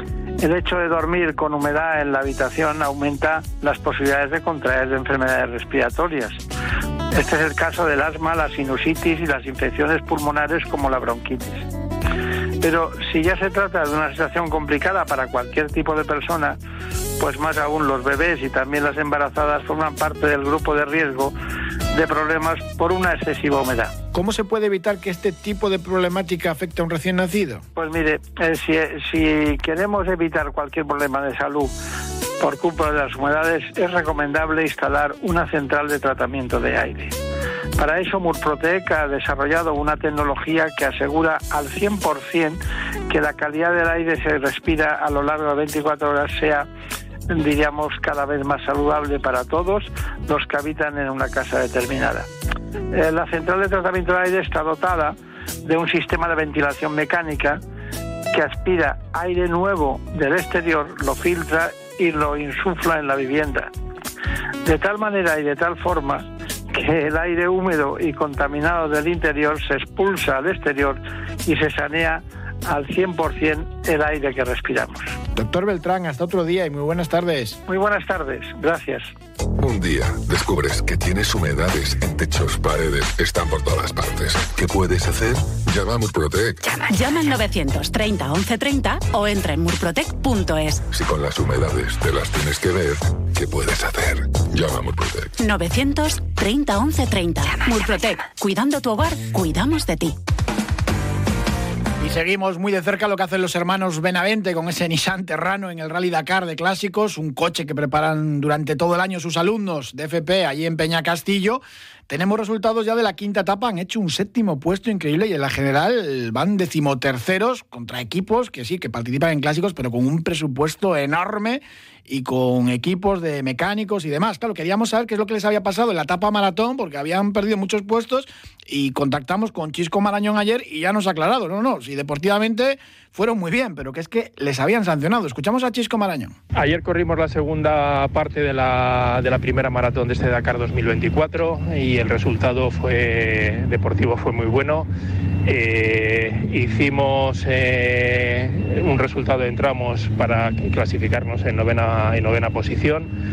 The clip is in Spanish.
El hecho de dormir con humedad en la habitación aumenta las posibilidades de contraer enfermedades respiratorias. Este es el caso del asma, la sinusitis y las infecciones pulmonares como la bronquitis. Pero si ya se trata de una situación complicada para cualquier tipo de persona, pues más aún los bebés y también las embarazadas forman parte del grupo de riesgo de problemas por una excesiva humedad. ¿Cómo se puede evitar que este tipo de problemática afecte a un recién nacido? Pues mire, eh, si, si queremos evitar cualquier problema de salud por culpa de las humedades, es recomendable instalar una central de tratamiento de aire. Para eso Murprotec ha desarrollado una tecnología que asegura al 100% que la calidad del aire se respira a lo largo de 24 horas sea diríamos cada vez más saludable para todos los que habitan en una casa determinada. Eh, la central de tratamiento de aire está dotada de un sistema de ventilación mecánica que aspira aire nuevo del exterior, lo filtra y lo insufla en la vivienda. De tal manera y de tal forma que el aire húmedo y contaminado del interior se expulsa al exterior y se sanea al 100% el aire que respiramos. Doctor Beltrán, hasta otro día y muy buenas tardes. Muy buenas tardes, gracias. Un día descubres que tienes humedades en techos, paredes, están por todas partes. ¿Qué puedes hacer? Llama a Murprotec. Llama, llama al 930 1130 o entra en murprotec.es. Si con las humedades te las tienes que ver, ¿qué puedes hacer? Llama a Murprotec. 930 1130. Murprotec. Cuidando tu hogar, cuidamos de ti. Seguimos muy de cerca lo que hacen los hermanos Benavente con ese Nissan Terrano en el Rally Dakar de clásicos, un coche que preparan durante todo el año sus alumnos de FP allí en Peña Castillo. Tenemos resultados ya de la quinta etapa, han hecho un séptimo puesto increíble y en la general van decimoterceros contra equipos que sí, que participan en clásicos, pero con un presupuesto enorme y con equipos de mecánicos y demás. Claro, queríamos saber qué es lo que les había pasado en la etapa maratón, porque habían perdido muchos puestos y contactamos con Chisco Marañón ayer y ya nos ha aclarado, no, no, si deportivamente fueron muy bien, pero que es que les habían sancionado. Escuchamos a Chisco Marañón. Ayer corrimos la segunda parte de la, de la primera maratón de este Dakar 2024 y el resultado fue deportivo fue muy bueno. Eh, hicimos eh, un resultado en tramos para clasificarnos en novena, en novena posición